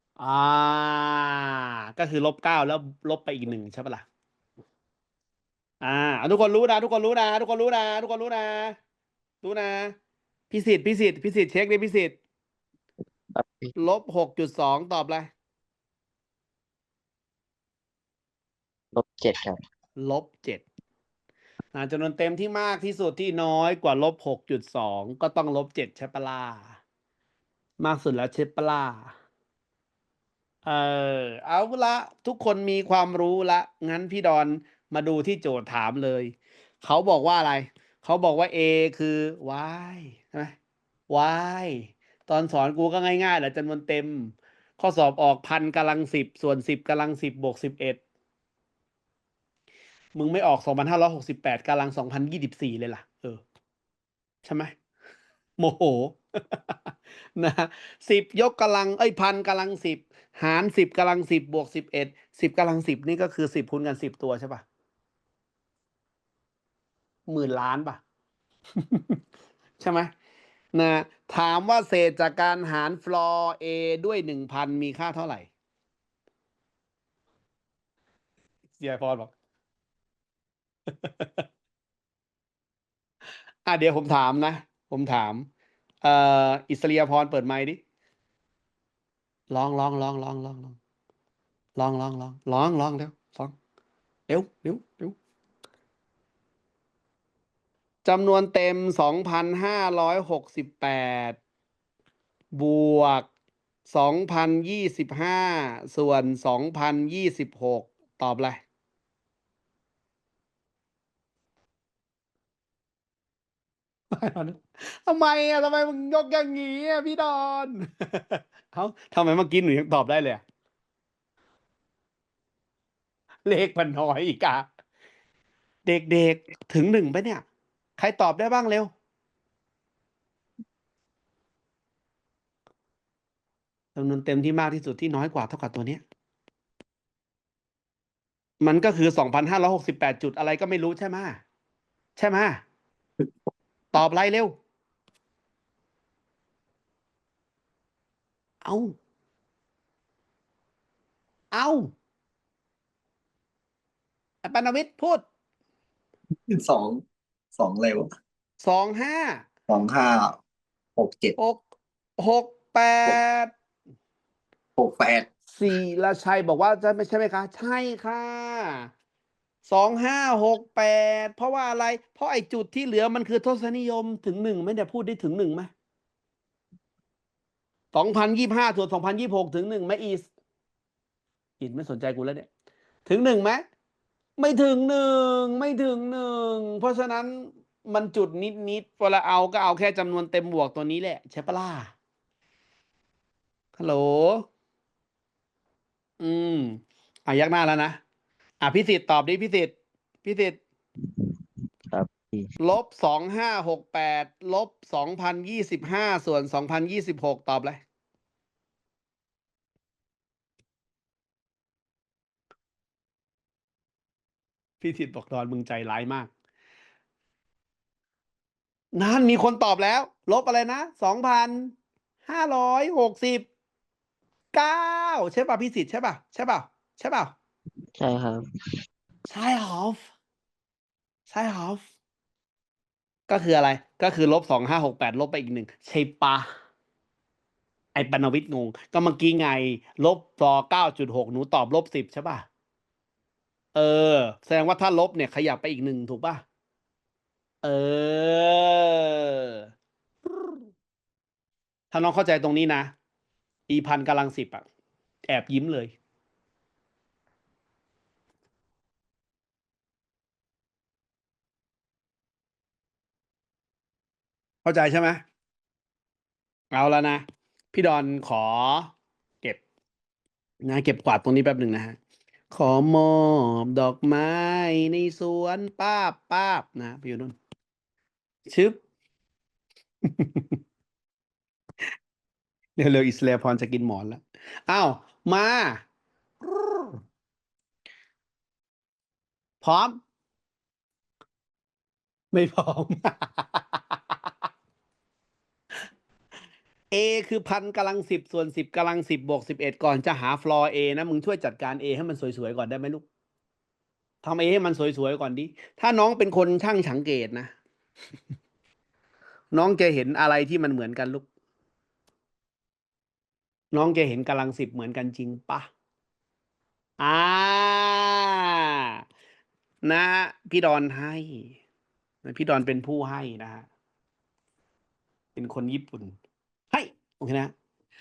อ่า ก็คือลบเก้าแล้วลบไปอีกหนึ่งใช่ปะล่ะ อ่า ทุกคนรู้นะ ทุกคนรู้นะ ทุกคนรู้นะ ทุกคนรู้นะ รู้นะ พิสิทธิ์พิสิทธิ์พิสิทธิ์เช็คดิพิสิทธิ์ลบหกจุดสองตอบอะไร ลบเจ็ดครับ ลบเจ็ด่าจำนวนเต็มที่มากที่สุดที่น้อยกว่าลบหกจุดสองก็ต้องลบเจ็ดใช่ปะล่ะมากสุดแล้วใช่ปะล่ะเออเอาละทุกคนมีความรู้ละ งั้นพี่ดอนมาดูที่โจทย์ถามเลย เขาบอกว่าอะไร เขาบอกว่า A คือ y ใช่ไหม y ตอนสอนกูก็ง่ายๆแหละจำนวนเต็ม ข้อสอบออกพันกำลังสิบส่วนสิบกำลังสิบบวกสิบเอ็ด มึงไม่ออกสองพันห้าร้อยหกสิบแปดกำลังสองพันยี่สิบสี่เลยล่ะ เออ ใช่ไหม โมโห นะสิบยกกำลัง เอ้ยพันกำลังสิบ หารสิบกำลังสิบบวกสิบเอ็ด สิบกำลังสิบนี่ก็คือสิบคูณกันสิบตัวใช่ปะหมื่นล้านปะใช่ไหมนะถามว่าเศษจากการหารฟลอร์ A ด้วยหนึ่งพันมีค่าเท่าไหร่เสียพรบอก อะเดี๋ยวผมถามนะ ผมถาม เอ่อ อิสริยาพรเปิดไมค์ดิลองลองลองลองลองลองลองลองลองลองลองเร็วลองเร็วเร็วเร็วจำนวนเต็มสองพันห้าร้อยหกสิบแปดบวกสองพันยี่สิบห้าส่วนสองพันยี่สิบหกตอบอะไร ทำไมอะทำไมมึงยกอย่างงี้อะพี่ดอนเอ้าทำไมเมื่อกี้หนูยังตอบได้เลยอะเลขมันน้อยอีกอะเด็กๆถึงหนึ่งไปะเนี่ย ใครตอบได้บ้างเร็ว จำนวนเต็มที่มากที่สุดที่น้อยกว่าเท่ากับตัวเนี้ย มันก็คือสองพันห้าร้อยหกสิบแปดจุดอะไรก็ไม่รู้ใช่ไหมะใช่ไหมะ ตอบอะไรเร็ว เอา เอาไอ้ปานวิทย์พูดสอง สองเร็วสองห้า สองห้า หกเจ็ดหกหกแปด หกแปด สี่ละชัยบอกว่าจะไม่ใช่ไหมคะ ใช่ค่ะ สองห้าหกแปดเพราะว่าอะไร เพราะไอ้จุดที่เหลือมันคือทศนิยมถึงหนึ่งไหม่ได้พูดได้ถึงหนึ่งไหมสองพันยี่ห้าส่วนสองพันยี่หกถึงหนึ่งไหมอีสอีสไม่สนใจกูแล้วเนี่ย ถึงหนึ่งไหมไม่ถึงหนึ่งไม่ถึงหนึ่งเพราะฉะนั้นมันจุดนิดนิดเวลาเอาก็เอาแค่จำนวนเต็มบวกตัวนี้แหละใช่ปะล่ะฮัลโหล อืมอะยักหน้าแล้วนะ อะพิสิทธิ์ตอบดิพิสิทธิ์พิสิทธิ์ครับพี่ลบสองห้าหกแปดลบสองพันยี่สิบห้าส่วนสองพันยี่สิบหกตอบเลยพี่สิทธิ์บอกดอนมึงใจร้ายมาก นั่นมีคนตอบแล้ว ลบอะไรนะสองพันห้าร้อยหกสิบเก้าใช่ป่ะพี่สิทธิ์ใช่ป่ะใช่ป่ะใช่ป่ะ ใช่ครับ ใช่ครับใช่ครับก็คืออะไร ก็คือลบสองห้าหกแปดลบไปอีกหนึ่งใช่ปะไอ้ปนวิทย์งง ก็เมื่อกี้ไง ลบฟอเก้าจุดหกหนูตอบลบสิบใช่ป่ะ เออ แสดงว่าถ้าลบเนี่ย ขยับไปอีกหนึ่งถูกป่ะ เออ ถ้าน้องเข้าใจตรงนี้นะ อีพันกำลังสิบอะแอบยิ้มเลย เข้าใจใช่ไหมเอาแล้วนะ พี่ดอนขอเก็บนะเก็บกวาดตรงนี้แป๊บหนึ่งนะฮะขอมอบดอกไม้ในสวนป้าบป้าบนะพี่อยู่นู่นชึบเร็วๆอิสลาพรจะกินหมอนแล้วอ้าวมา พร้อม ไม่พร้อม A คือพันกำลังสิบส่วนสิบกำลังสิบบวกสิบเอ็ดก่อนจะหาฟลอร์ A นะมึงช่วยจัดการ A ให้มันสวยๆก่อนได้ไหมลูกทำ A ให้มันสวยๆก่อนดิ ถ้าน้องเป็นคนช่างสังเกตนะ น้องจะเห็นอะไรที่มันเหมือนกันลูก น้องจะเห็นกำลังสิบเหมือนกันจริงปะอ่านะพี่ดอนให้พี่ดอนเป็นผู้ให้นะฮะเป็นคนญี่ปุ่น โอเคนะ